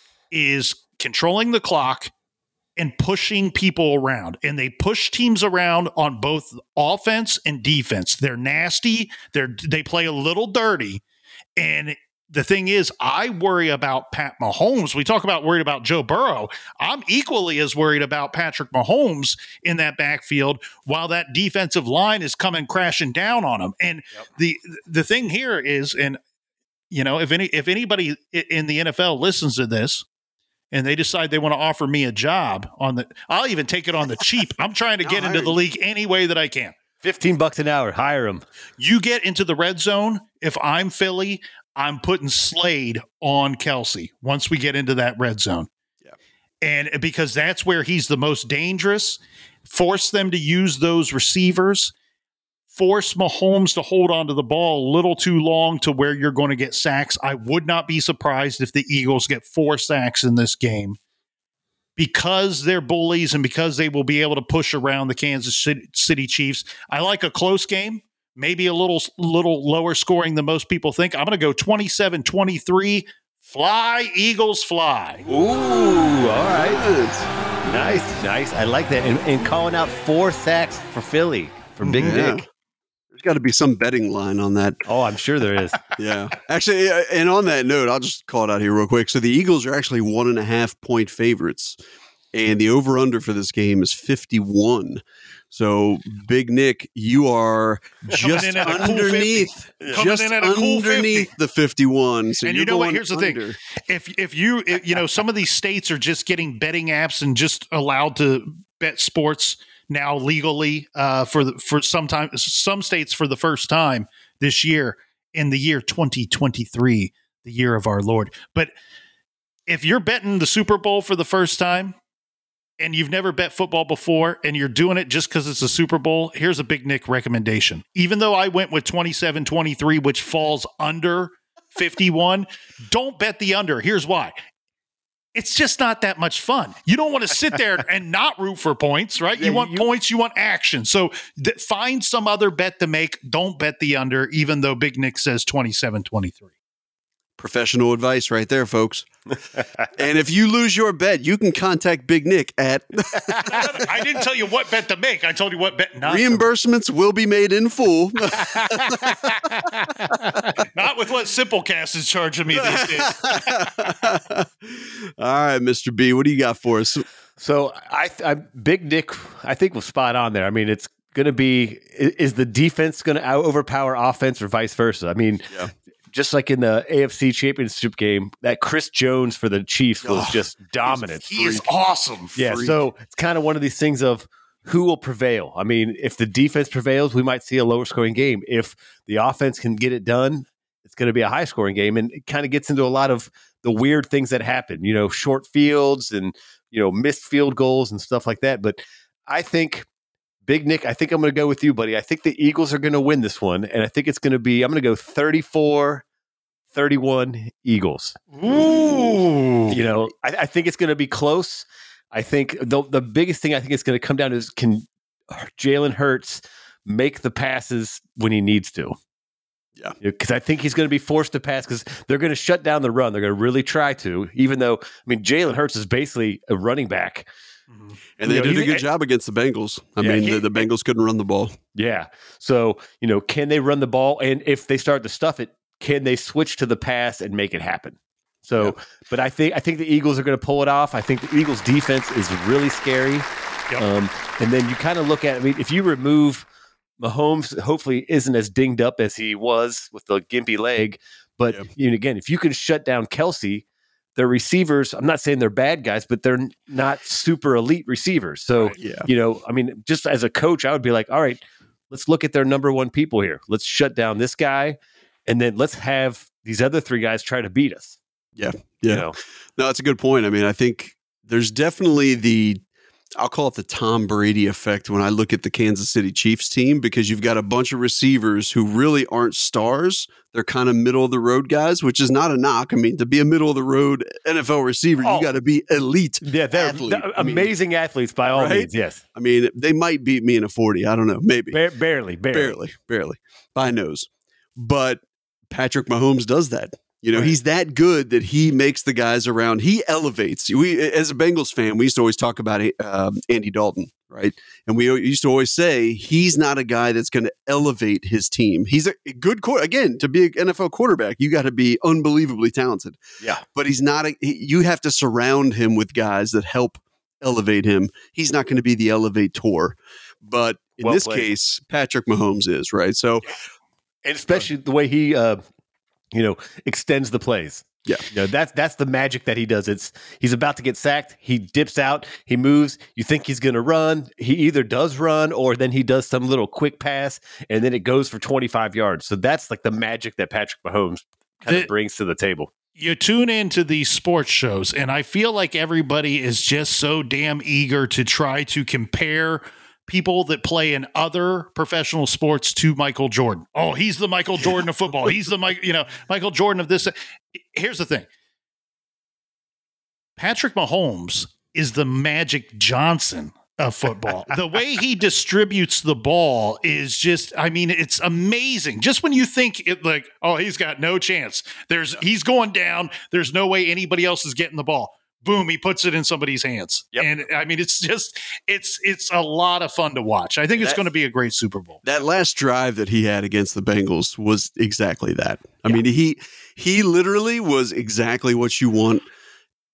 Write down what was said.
is controlling the clock and pushing people around. And they push teams around on both offense and defense. They're nasty. They're they play a little dirty. And the thing is, I worry about Pat Mahomes. We talk about worried about Joe Burrow. I'm equally as worried about Patrick Mahomes in that backfield while that defensive line is coming crashing down on him. And the the thing here is, and you know, if any if anybody in the NFL listens to this and they decide they want to offer me a job on the, I'll even take it on the cheap. I'm trying to get into the league any way that I can. 15 bucks an hour. Hire him. You get into the red zone. If I'm Philly, I'm putting Slay on Kelce once we get into that red zone. Yeah. And because that's where he's the most dangerous, force them to use those receivers, force Mahomes to hold onto the ball a little too long to where you're going to get sacks. I would not be surprised if the Eagles get four sacks in this game because they're bullies and because they will be able to push around the Kansas City, City Chiefs. I like a close game, maybe a little little lower scoring than most people think. I'm going to go 27-23. Fly Eagles fly. Ooh, all right. Nice, nice. I like that. And, and calling out four sacks for Philly for Big Yeah. Dick. There's got to be some betting line on that. Oh, I'm sure there is. Yeah. Actually, uh, and on that note, I'll just call it out here real quick. So the Eagles are actually one and a half point favorites, and the over under for this game is 51. So, Big Nick, you are just in at cool underneath, just at cool 50. underneath the 51. So And you're know what? Here's the thing. if if you if, you know some of these states are just getting betting apps and just allowed to bet sports now legally uh, for the for some time some states for the first time this year in the year 2023 the year of our lord but if you're betting the super bowl for the first time and you've never bet football before and you're doing it just because it's a super bowl here's a big nick recommendation even though i went with 27 23 which falls under 51 don't bet the under. Here's why. It's just not that much fun. You don't want to sit there and not root for points, right? Yeah, you want you- points, you want action. So th- find some other bet to make. Don't bet the under, even though Big Nick says 27 23. Professional advice right there, folks. and if you lose your bet, you can contact Big Nick at I didn't tell you what bet to make. I told you what bet not to reimbursements will be made in full. Not with what Simplecast is charging me these days. All right, Mr. B, what do you got for us? So I, I Big Nick, I think was spot on there. I mean, it's going to be is the defense going to overpower offense or vice versa? I mean, Yeah. Just like in the AFC Championship game, that Chris Jones for the Chiefs was Oh, just dominant. He is awesome. Yeah, freak. so it's kind of one of these things of who will prevail. I mean, if the defense prevails, we might see a lower scoring game. If the offense can get it done, it's going to be a high scoring game. And it kind of gets into a lot of the weird things that happen, you know, short fields and, you know, missed field goals and stuff like that. But I think, Big Nick, I think I'm going to go with you, buddy. I think the Eagles are going to win this one. And I think it's going to be, I'm going to go 34 31 Eagles. Ooh. You know, I, I think it's going to be close. I think the the biggest thing I think it's going to come down to is can Jalen Hurts make the passes when he needs to. Yeah. because I think he's going to be forced to pass because they're going to shut down the run. They're going to really try to, even though I mean Jalen Hurts is basically a running back. And they You know, did a good job against the Bengals. I Yeah, mean, he- the, the Bengals couldn't run the ball. Yeah. So, you know, can they run the ball? And if they start to stuff it, can they switch to the pass and make it happen? So, but I think I think the Eagles are going to pull it off. I think the Eagles defense is really scary. Yep. Um, and then you kind of look at I mean, if you remove Mahomes, hopefully isn't as dinged up as he was with the gimpy leg. But Yep. you know, again, if you can shut down Kelce, their receivers, I'm not saying they're bad guys, but they're not super elite receivers. So Yeah. you know, I mean, just as a coach, I would be like, all right, let's look at their number one people here. Let's shut down this guy, and then let's have these other three guys try to beat us. Yeah. You Yeah. know? No, that's a good point. I mean, I think there's definitely the I'll call it the Tom Brady effect when I look at the Kansas City Chiefs team because you've got a bunch of receivers who really aren't stars. They're kind of middle of the road guys, which is not a knock. I mean, to be a middle of the road NFL receiver, Oh. you got to be elite. Yeah, they're, Athlete. they're I mean, amazing athletes by all right? means. Yes, I mean, they might beat me in a 40. I don't know. Maybe. Ba- barely, barely, barely, barely by nose. But Patrick Mahomes does that. You know, Right. he's that good that he makes the guys around. He elevates. We, as a Bengals fan, we used to always talk about um, Andy Dalton, right? And we used to always say he's not a guy that's going to elevate his team. He's a good quarter. Again, to be an NFL quarterback, you got to be unbelievably talented. Yeah. but he's not. A, you have to surround him with guys that help elevate him. He's not going to be the elevator, but in Well this played. case, Patrick Mahomes is right. So and especially the way he, uh, you know, extends the plays. Yeah. you know, that's that's the magic that he does. It's he's about to get sacked. He dips out. He moves. You think he's going to run. He either does run or then he does some little quick pass, and then it goes for twenty five yards. So that's like the magic that Patrick Mahomes kind The- of brings to the table. you tune into these sports shows, and I feel like everybody is just so damn eager to try to compare people that play in other professional sports to Michael Jordan. Oh, he's the Michael Jordan of football. He's the Mike, you know, Michael Jordan of this. Here's the thing. Patrick Mahomes is the Magic Johnson of football. the way he distributes the ball is just, I mean, it's amazing. Just when you think it like, oh, he's got no chance. There's he's going down. There's no way anybody else is getting the ball. Boom, he puts it in somebody's hands. Yep. And I mean, it's just it's it's a lot of fun to watch. I think it's going to be a great Super Bowl. that last drive that he had against the Bengals was exactly that. I mean, he he literally was exactly what you want